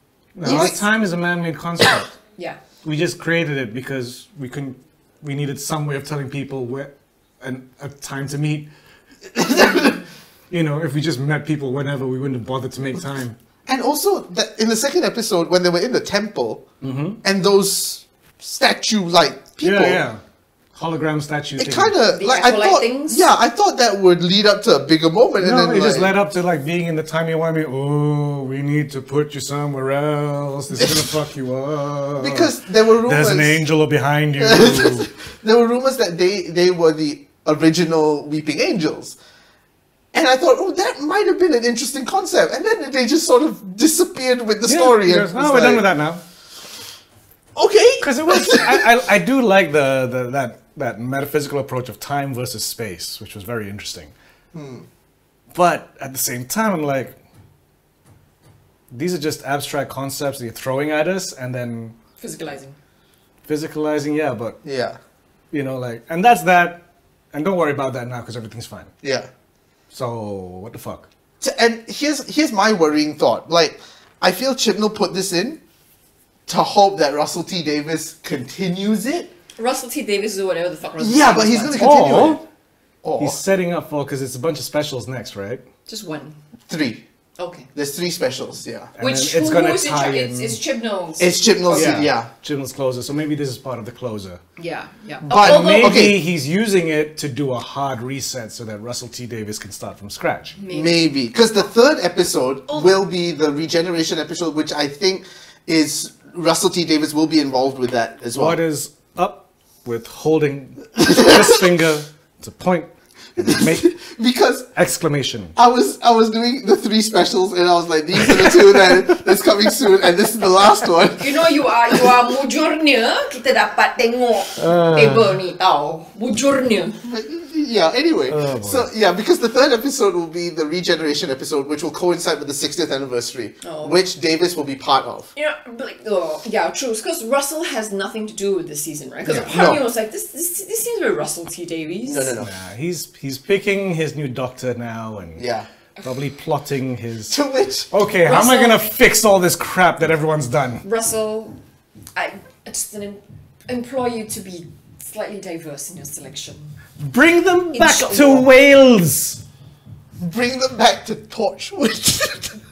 No, Yes. time is a man-made concept. Yeah. we just created it because we couldn't, we needed some way of telling people where, and a time to meet. you know, if we just met people whenever, we wouldn't have bothered to make time. And also, that in the second episode, when they were in the temple, and those statue-like people, Mm-hmm. Yeah, yeah. Hologram statue it thing. kind of The like I acolyte thought. things? Yeah, I thought that would lead up to a bigger moment, and No, then it just like, led up to like being in the timey wimey. Oh, we need to put you somewhere else. This is gonna fuck you up. because there were rumors. there's an angel behind you. there were rumors that they they were the original Weeping Angels, and I thought, oh, that might have been an interesting concept, and then they just sort of disappeared with the Yeah, story. he and goes, it "Oh, was we're like, done with that now. Okay, Because it was, I, I, I do like the, the that that metaphysical approach of time versus space, which was very interesting. But at the same time, I'm like, these are just abstract concepts that you're throwing at us, and then Physicalizing. physicalizing. Yeah, but yeah, you know, like, and that's that. And don't worry about that now because everything's fine. yeah. So what the fuck? T- and here's here's my worrying thought. Like, I feel Chibnall put this in to hope that Russell T Davis continues it. Russell T Davis is whatever the fuck. Russell Yeah, T. but Davis he's wants. going to continue Or it. Or he's setting up for because it's a bunch of specials next, right? Just one. three. Okay. There's three specials. Yeah. And Which then it's it's gonna who's in tie charge? It's, in- it's Chibnall's. It's Chibnall's. Yeah. Oh, yeah. Chibnall's closer. So maybe this is part of the closer. yeah, yeah. Oh, But Although- Maybe Okay. he's using it to do a hard reset so that Russell T Davis can start from scratch. Hmm. Maybe because the third episode will be the regeneration episode, which I think is Russell T Davis will be involved with that as well. What is up with holding this finger to point and make because exclamation? I was I was doing the three specials and I was like, these are the two that that's coming soon, and this is the last one. You know you are you are mujurnya kita dapat tengok Ah. table ni tau mujurnya. Yeah. Anyway, Oh, boy. so yeah, because the third episode will be the regeneration episode, which will coincide with the 60th anniversary, Oh. which Davis will be part of. You know, but like, oh, yeah, true. Because Russell has nothing to do with this season, right? Because Yeah. part of me No. was like, this, this, this seems very Russell T Davies. No, no, no. Nah, he's he's picking his new doctor now and Yeah. probably plotting his. To which Okay, how am I Russell- gonna fix all this crap that everyone's done? Russell, I, I just em- implore you to be slightly diverse in your selection. Bring them back to Inshallah. Wales. bring them back to Torchwood.